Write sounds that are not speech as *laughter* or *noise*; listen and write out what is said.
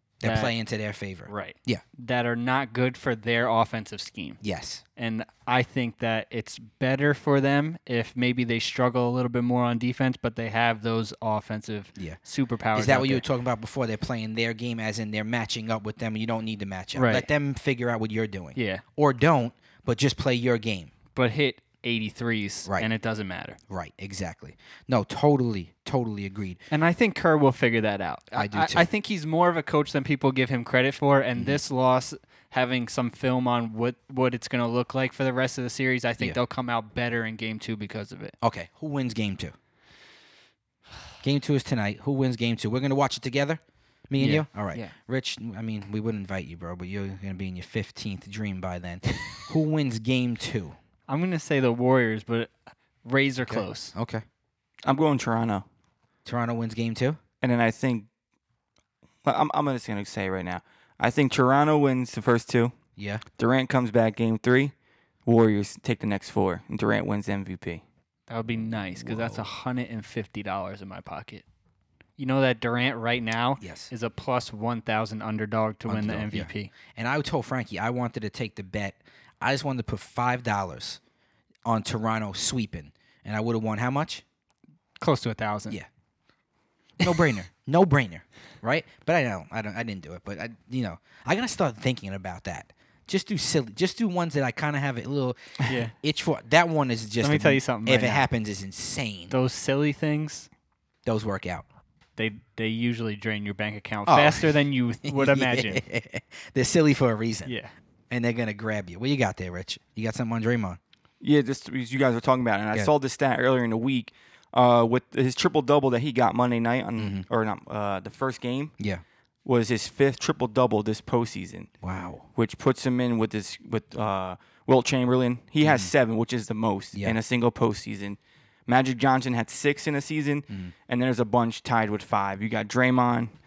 They're that- playing to their favor. right Yeah. that are not good for their offensive scheme. Yes. And I think that it's better for them if maybe they struggle a little bit more on defense, but they have those offensive Yeah. superpowers. Is that out what you there. were talking about before? They're playing their game as in they're matching up with them. You don't need to match up. Right. Let them figure out what you're doing. Yeah, or don't, but just play your game. but hit 83s Right. and it doesn't matter. Right, exactly. No, totally, totally agreed. And I think Kerr will figure that out. I do too. Mm-hmm. I, think he's more of a coach than people give him credit for. And this loss, having some film on what what it's going to look like for the rest of the series, I think Yeah. they'll come out better in Game Two because of it. Okay, who wins game two? Game two is tonight. Who wins game two? We're gonna watch it together. Me and Yeah, you? All right. yeah. Rich, I mean, we would invite you, bro, but you're gonna be in your fifteenth dream by then. *laughs* who wins game two? I'm going to say the Warriors, but razor close. Okay. I'm going Toronto. Toronto wins game two? And then I think, well, I'm, I'm just going to say right now, I think Toronto wins the first two. Yeah. Durant comes back game three. Warriors take the next four. And Durant wins MVP. That would be nice because that's Whoa. hundred and fifty dollars in my pocket. You know that Durant right now Yes. is a plus one thousand underdog to win Underdog, the yeah. MVP. And I told Frankie I wanted to take the bet. I just wanted to put five dollars on Toronto sweeping, and I would have won how much? Close to a thousand. Yeah. No brainer. no brainer. Right? But I don't. I don't. I didn't do it. But I, you know, I gotta start thinking about that. Just do silly. Just do ones that I kind of have a little Yeah. itch for. That one is just. Let me tell you something If right it now. happens, is insane. Those silly things, Those work out. they they usually drain your bank account Oh. faster *laughs* than you would imagine. they're silly for a reason. yeah. And they're gonna grab you. What you got there, Rich? You got something on Draymond? Yeah, just as you guys were talking about, it, and I Yeah. saw this stat earlier in the week uh, with his triple double that he got Monday night on Mm-hmm. or not uh, the first game Yeah. was his fifth triple double this postseason, Wow. which puts him in with this with uh, Wilt Chamberlain. He has seven, which is the most Mm-hmm. Yeah. in a single postseason. Magic Johnson had six in a season, Mm-hmm. and there's a bunch tied with five. You got Draymond,